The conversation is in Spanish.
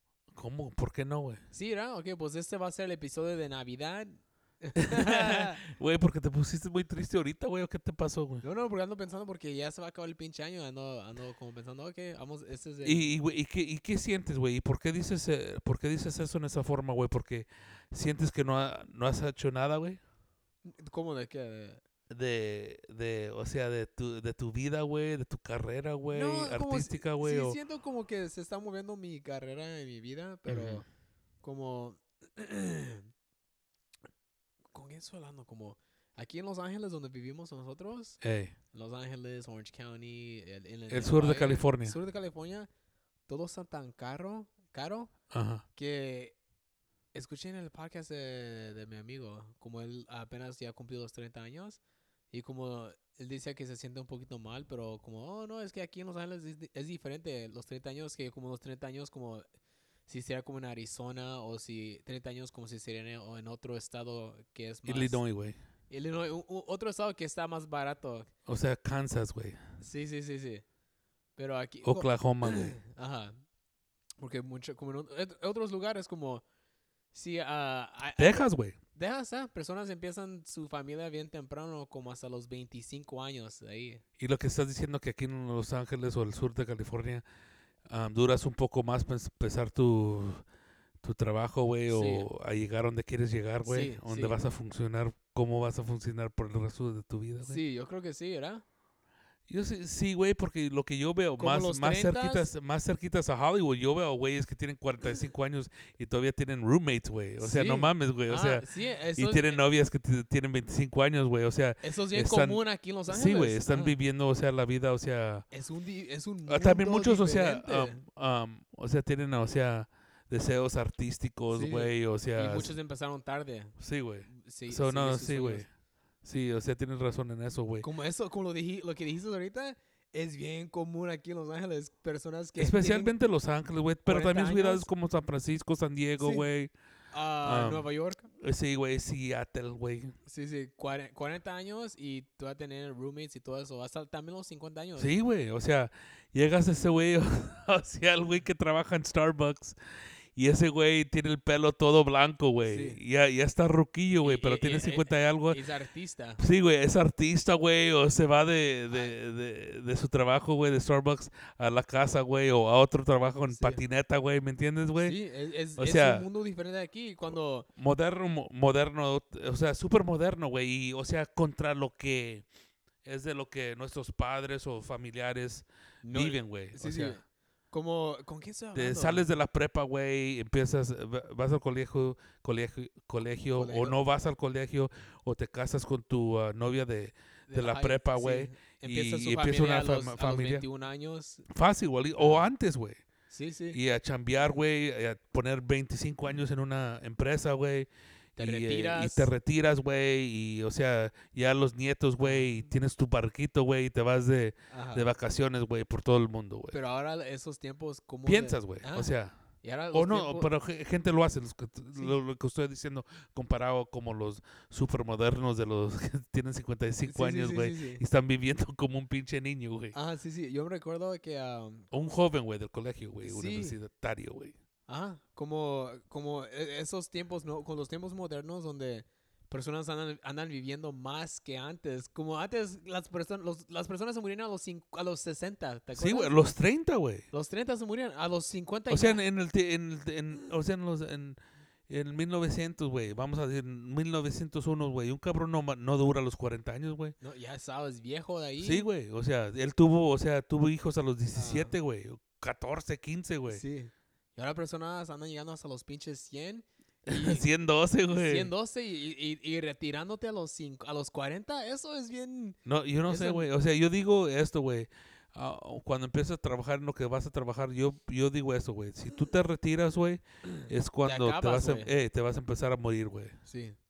¿Cómo? ¿Por qué no, güey? Sí, ¿verdad? Ok, pues este va a ser el episodio de Navidad. Güey, porque te pusiste muy triste ahorita, güey, ¿o qué te pasó, güey? no, no, porque ando pensando porque ya se va a acabar el pinche año. Ando, ando como pensando, ok, vamos, este es el... ¿Y, y, güey, ¿y qué, y qué sientes, güey? ¿Y por qué, dices, eh, por qué dices eso en esa forma, güey? ¿Porque sientes que no, ha- no has hecho nada, güey? ¿Cómo de qué? De, de, o sea, de tu, de tu vida, güey, de tu carrera, güey, No, como si- artística, güey. Sí, o- siento como que se está moviendo mi carrera y mi vida, pero como... ¿Con quién estoy hablando? Como aquí en Los Ángeles, donde vivimos nosotros, Ey, Los Ángeles, Orange County, el, Inland el sur de Empire, California. El sur de California, todo está tan caro, caro Ajá. que escuché en el podcast de, de mi amigo, como él apenas ya cumplió los 30 años, y como él decía que se siente un poquito mal, pero como, oh, no, es que aquí en Los Ángeles es, di- es diferente, los 30 años, que como los 30 años como si sería como en Arizona o si 30 años como si sería en, o en otro estado que es más... Illinois, güey. Illinois, u- u- otro estado que está más barato. O sea, Kansas, güey. Sí, sí, sí, sí. Pero aquí... co- Oklahoma, güey. Ajá. Porque mucho, como en ot- et- otros lugares como... Sí, ah, hay- hay- Texas, güey. Dejas, ah, personas empiezan su familia bien temprano, como hasta los 25 años ahí. Y lo que estás diciendo que aquí en Los Ángeles o el sur de California ah, duras un poco más para empezar tu, tu trabajo, güey, Sí. o a llegar donde quieres llegar, güey, Sí, donde sí. vas a funcionar, cómo vas a funcionar por el resto de tu vida, güey. Sí, yo creo que sí, ¿verdad? Yo sí, sí, güey, porque lo que yo veo, Como más, los más, 30s. cerquitas, más cerquitas a Hollywood, yo veo güeyes que tienen 45 años y todavía tienen roommates, güey. O sea, no Sí. mames, güey. O Ah, sea, sí, eso, y es- eh tienen novias que t- tienen 25 años, güey. O sea, eso es bien están- común aquí en Los Ángeles. sí, güey, están ah. viviendo, o sea, la vida, o sea... Es un, di- es un Ah, También mundo muchos, o sea, diferente. um, um, o sea, tienen, o sea, deseos artísticos, Sí. güey, o sea, y muchos empezaron tarde. sí, güey. Sí, So, siguen no, sus sí, güey. sueños. Sí, o sea, tienes razón en eso, güey. Como eso, como lo, dije, lo que dijiste ahorita, es bien común aquí en Los Ángeles. Personas que. tienen, Especialmente Los Ángeles, güey, pero 40 también ciudades años. como San Francisco, San Diego, Sí. güey. ah, um, Nueva York. Eh, Sí, güey, Seattle, güey. Sí, sí, cuare- 40 años y tú vas a tener roommates y todo eso. Hasta también los 50 años. Sí, güey, o sea, llegas a ese güey, o sea, el güey que trabaja en Starbucks. Y ese güey tiene el pelo todo blanco, güey. Sí. Ya, ya está ruquillo, güey, Y- pero y- e, tiene y- 50 y algo. Es artista. Sí, güey, es artista, güey, o se va de, de, de, de su trabajo, güey, de Starbucks a la casa, güey, o a otro trabajo en Sí. patineta, güey, ¿me entiendes, güey? Sí, es, es- O es sea- un mundo diferente de aquí. Cuando. Moderno, mo- moderno, o sea, súper moderno, güey, y, o sea, contra lo que es de lo que nuestros padres o familiares no- viven, güey. Sí, o sí. sea, Como, ¿con quién estoy te hablando? sales de la prepa, güey, empiezas, va- vas al colegio, colegio, colegio, o Colegio. no vas al colegio, o te casas con tu ah, novia de de la high- prepa, sí. güey, Empieza y su empieza familia una a los, fam- a los familia. 21 años. fácil, güey, o antes, güey. Sí, sí. y a chambear, güey, eh, a poner 25 años en una empresa, güey. Te y, eh, y retiras. te retiras, güey. Y, o sea, ya los nietos, güey. Y tienes tu barquito, güey. Y te vas de, Ajá. de vacaciones, güey, por todo el mundo, güey. Ah. Pero ahora esos tiempos, ¿cómo? de- Piensas, güey. Ah, O sea, y ahora o los no, tiempos- pero ge- gente lo hace. los que- Sí. lo, lo que estoy diciendo, comparado como los supermodernos de los que tienen 55 Sí, sí, años, sí, güey. sí, sí. Y están viviendo como un pinche niño, güey. Ah, sí, sí. Yo me recuerdo que. um, O un joven, güey, del colegio, güey. Sí. Universitario, güey. Ah, como, como e- esos tiempos, ¿no? Con los tiempos modernos donde personas andan, andan viviendo más que antes. Como antes las, personas los- las personas se morían a los, cin- a los 60, ¿te Sí, güey, acuerdas? los 30, güey. Los 30 se morían, a los 50 O sea, en, ya- en el, ti- en, el- en- o sea, en los, en, en 1900, güey, vamos a decir, en 1901, güey, un cabrón no, ma- no dura los 40 años, güey. no, ya estabas viejo de ahí. Sí, güey, o sea, él tuvo, o sea, tuvo hijos a los 17, güey, o 14, 15, güey. Sí. Y ahora personas andan llegando hasta los pinches 100, 112, güey. 112 y, y, y retirándote a los, cinco- a los 40, eso es bien... No, yo no sé, Eso- güey. O sea, yo digo esto, güey. ah, cuando empiezas a trabajar en lo que vas a trabajar, yo, yo digo eso, güey. Si tú te retiras, güey, es cuando te, acabas, vas a, güey. eh, te vas a empezar a morir, güey. Sí.